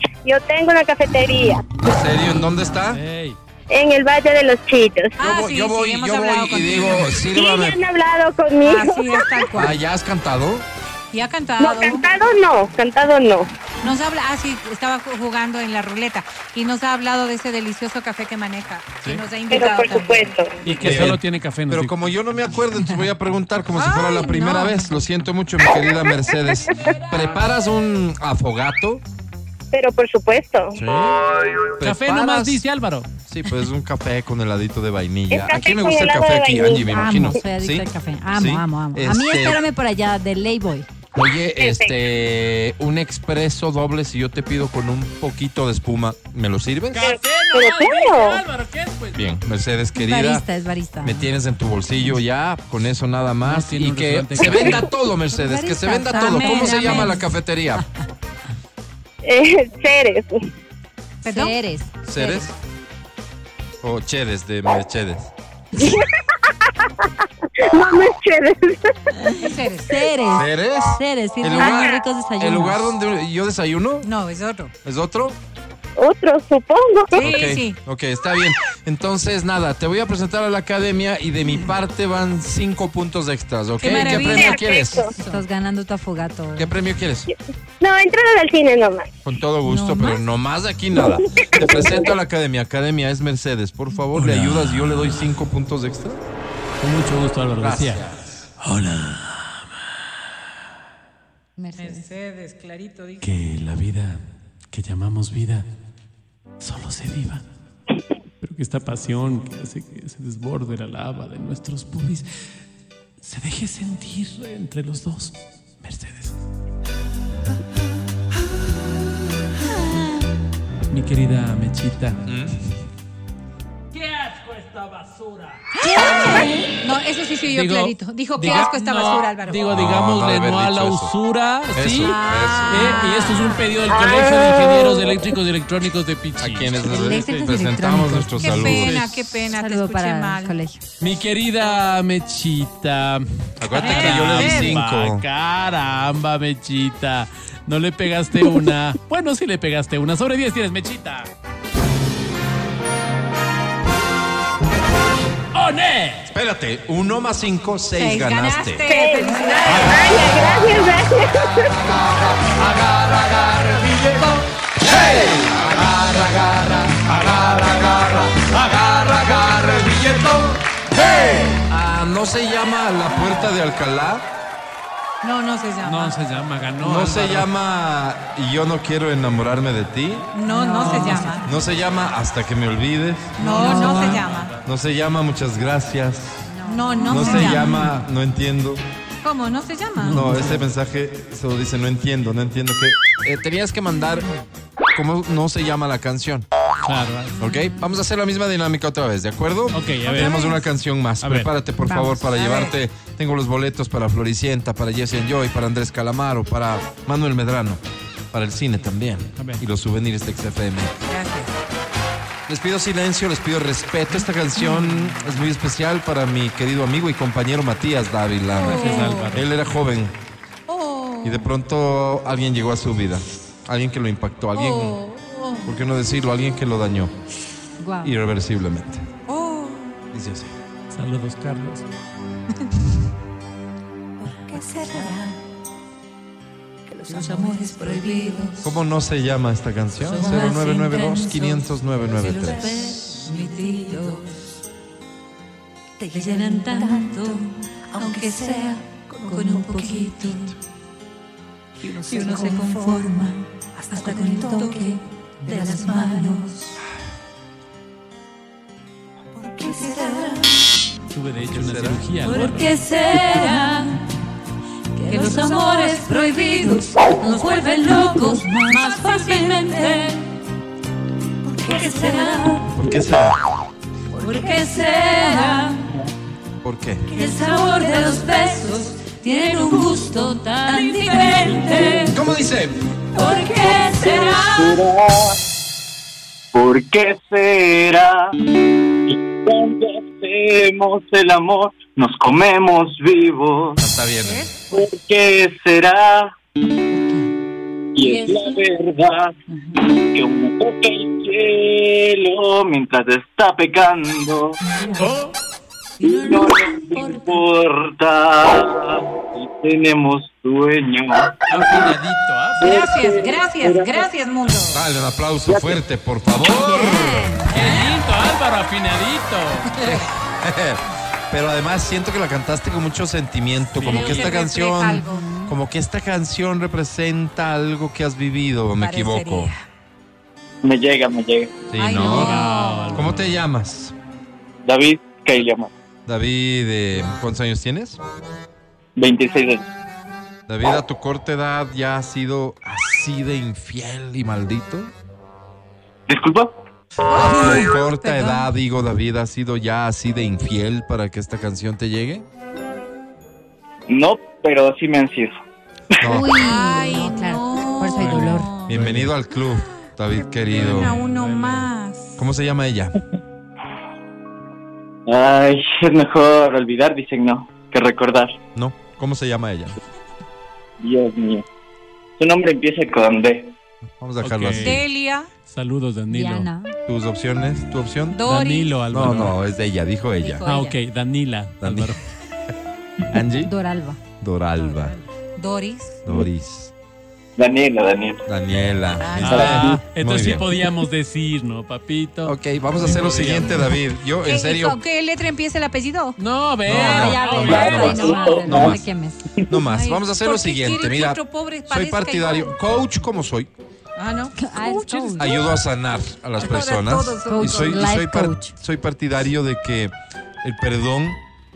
Yo tengo una cafetería ¿En serio? ¿En dónde está? Ey, en el Valle de los Chitos. Yo Ah, voy, sí, yo sí, voy, hemos yo hablado voy y contigo. digo, Sí, ya sírvame. han hablado conmigo. Así es, tal Ah, cual. ¿ya has cantado? Y ha No, cantado. cantado no, cantado no. Nos habla, ah, sí, estaba ju- jugando en la ruleta y nos ha hablado de ese delicioso café que maneja. Sí. Y nos ha Pero invitado por también. supuesto. Y que Bien. solo tiene café. nos Pero dijo. como yo no me acuerdo, entonces voy a preguntar como si fuera Ay, la primera no. vez. Lo siento mucho, mi querida Mercedes. ¿Preparas un afogato? Pero por supuesto. Sí. Café nomás dice Álvaro. Sí, pues un café con heladito de Es vainilla. café ¿A quién le con gusta el helado café de aquí? vainilla. Angie, me imagino. Amo, soy adicta ¿Sí? al café. Amo, ¿Sí? amo, amo. A mí Este, espérame por allá, de Layboy. Oye, este, un expreso doble, si yo te pido con un poquito de espuma, ¿me lo sirves? Pero claro. ¿qué es, pues? Bien, Mercedes, Es querida. barista, es barista. Me tienes en tu bolsillo ya, con eso nada No más. tiene y un que restaurante se café. venda todo, Mercedes, que se venda todo. Amén, ¿Cómo se amén. llama la cafetería? Eh, seres. ¿Perdón? Ceres. ¿Ceres? O Chedes, de Mercedes. No me seres. ¿Qué Ceres. eres? ¿Ceres? Ceres, El sirven lugar- muy ricos desayunos. ¿El lugar donde yo desayuno No, es otro. es otro? otros, supongo. Sí, Ok, sí. Ok, está bien. Entonces, nada, te voy a presentar a la academia y de mi parte van cinco puntos extras, ¿ok? Qué ¿Qué maravilla. premio quieres? Perfecto. Estás ganando tu afogato. ¿Qué premio quieres? No, entrada al cine nomás. Con todo ¿No gusto, pero más? no más aquí nada. Te presento a la academia. Academia es Mercedes. Por favor, ¿le Hola. ayudas? Yo le doy cinco puntos extra. Con mucho gusto, Álvaro. Decía. Gracias. Hola, Mercedes. Mercedes, clarito, dice. Que la vida que llamamos vida solo se viva. Pero que esta pasión que hace que se desborde la lava de nuestros pubis se deje sentir entre los dos. Mercedes. Mi querida Mechita. No, eso sí sí yo Digo, clarito. Dijo, qué diga- asco esta no, basura, Álvaro. Digo, No, digámosle no no, haber a la dicho eso. usura, ¿sí? Eso, Ah, Eh, y esto es un pedido del Colegio de Ingenieros Eléctricos y Electrónicos de Pichi. A quienes les Eléctricos y electrónicos. presentamos nuestros qué saludos. pena, qué pena, te Saludo escuché para el mal. colegio. Mi querida Mechita. Acuérdate que yo le di cinco. Caramba, Caramba, Mechita. No le pegaste una. Bueno, sí le pegaste una. Sobre 10 tienes, Mechita. ¡One! Espérate, uno más cinco, seis Seis, ganaste. Felicidades. Ay, gracias, gracias. Ah, ¿no se llama La Puerta de Alcalá? No, no se llama. No se llama, ganó. ¿No se Álvaro. llama Y Yo no quiero enamorarme de ti? No, no, se llama. ¿No se llama Hasta que me olvides? No, no, se llama. ¿No se llama Muchas gracias? No, no, ¿No, se, se llama. llama No entiendo? ¿Cómo? ¿No se Ah. llama? No, ese mensaje solo dice No entiendo, no entiendo que... Eh, tenías que mandar cómo no se llama la canción, Claro. ¿ok? Vamos a hacer la misma dinámica otra vez, ¿de acuerdo? Ok, a ver. Tenemos una canción más. A ver. Prepárate, por favor, Vamos. para A llevarte. Tengo los boletos para Floricienta, para Jesse and Joy, para Andrés Calamaro, para Manuel Medrano, para el cine también. A ver. Y los souvenirs de XFM. Gracias. Les pido silencio, les pido respeto. Esta canción es muy especial para mi querido amigo y compañero Matías Dávila. Gracias, Álvaro. Él era joven Oh, y de pronto alguien llegó a su vida. Alguien que lo impactó, alguien, oh, oh, ¿por qué no decirlo? Alguien que lo dañó Guau. irreversiblemente. oh. Dice así. Saludos, Carlos. ¿Qué será que los amores prohibidos ¿Cómo no se llama esta canción? Son más 0992 intensos, 500 993 si los permitidos te llenan tanto, aunque sea con un poquito? Y uno se conforma hasta con el toque de las manos. ¿Por qué será? Tuve de hecho una cirugía. ¿Por Álvaro. qué será que los amores prohibidos nos vuelven locos más fácilmente? ¿Por qué será? ¿Por qué será? ¿Por qué será ¿Por qué? que el sabor de los besos tiene un gusto tan diferente? ¿Cómo dice? ¿Por qué será? ¿Por qué será? Cuando hacemos el amor, nos comemos vivos. Está bien. ¿Por qué será? Y es la verdad que uno toca el cielo mientras está pecando. Oh. Y no nos importa si tenemos sueño. Afinadito, ¿ah? Gracias, gracias, gracias, mundo. Dale un aplauso fuerte, por favor. Qué lindo, Álvaro, afinadito. Pero además siento que la cantaste con mucho sentimiento, como Creo que esta refleja canción, algo. como que esta canción representa algo que has vivido, o me Parecería. equivoco. Me llega, me llega. Sí, Ay, ¿no? no. ¿Cómo te llamas? David Keiliaman, David, eh, ¿cuántos años tienes? 26 años. David, a tu corta edad ya has sido así de infiel y maldito. Disculpa. A tu corta perdón. edad, digo David, ¿has sido ya así de infiel para que esta canción te llegue? No, pero sí me han sido. No. Uy, Ay, no, claro. no. Por eso hay dolor. Bienvenido al club, David querido. Una, uno más. ¿Cómo se llama ella? Ay, es mejor olvidar, dicen no, que recordar. No, ¿cómo se llama ella? Dios mío. Su nombre empieza con D. Vamos a dejarlo Ok. así. Delia, Saludos, Danilo. Diana. ¿Tus opciones? ¿Tu opción? Doris. Danilo, No, Álvaro. no, es de ella, dijo ella. Dijo. Ah, ok, Danila, Dani- Álvaro. Angie. Doralba. Doralba. Doris. Doris. Daniela, Daniela. Daniela. Ahí está. Ah, Muy entonces sí bien. podíamos decir, ¿no, papito? Ok, vamos a hacer lo siguiente, David. Yo, en ¿Qué- serio, ¿Con qué letra empieza el apellido? No, a ver. No, Ah, no, ya, no, ves, ya, ay, no no, más. madre, No no más. me quemes. no más. Ay, Vamos a hacer lo ¿por qué siguiente. quieren que Mira, otro pobre soy parezca partidario. igual? Coach como soy, Ah, no. Ah, es coach. ayudo a sanar a las Ahora personas. todos son Y soy, y coach. soy, Life par- coach. soy partidario de que el perdón,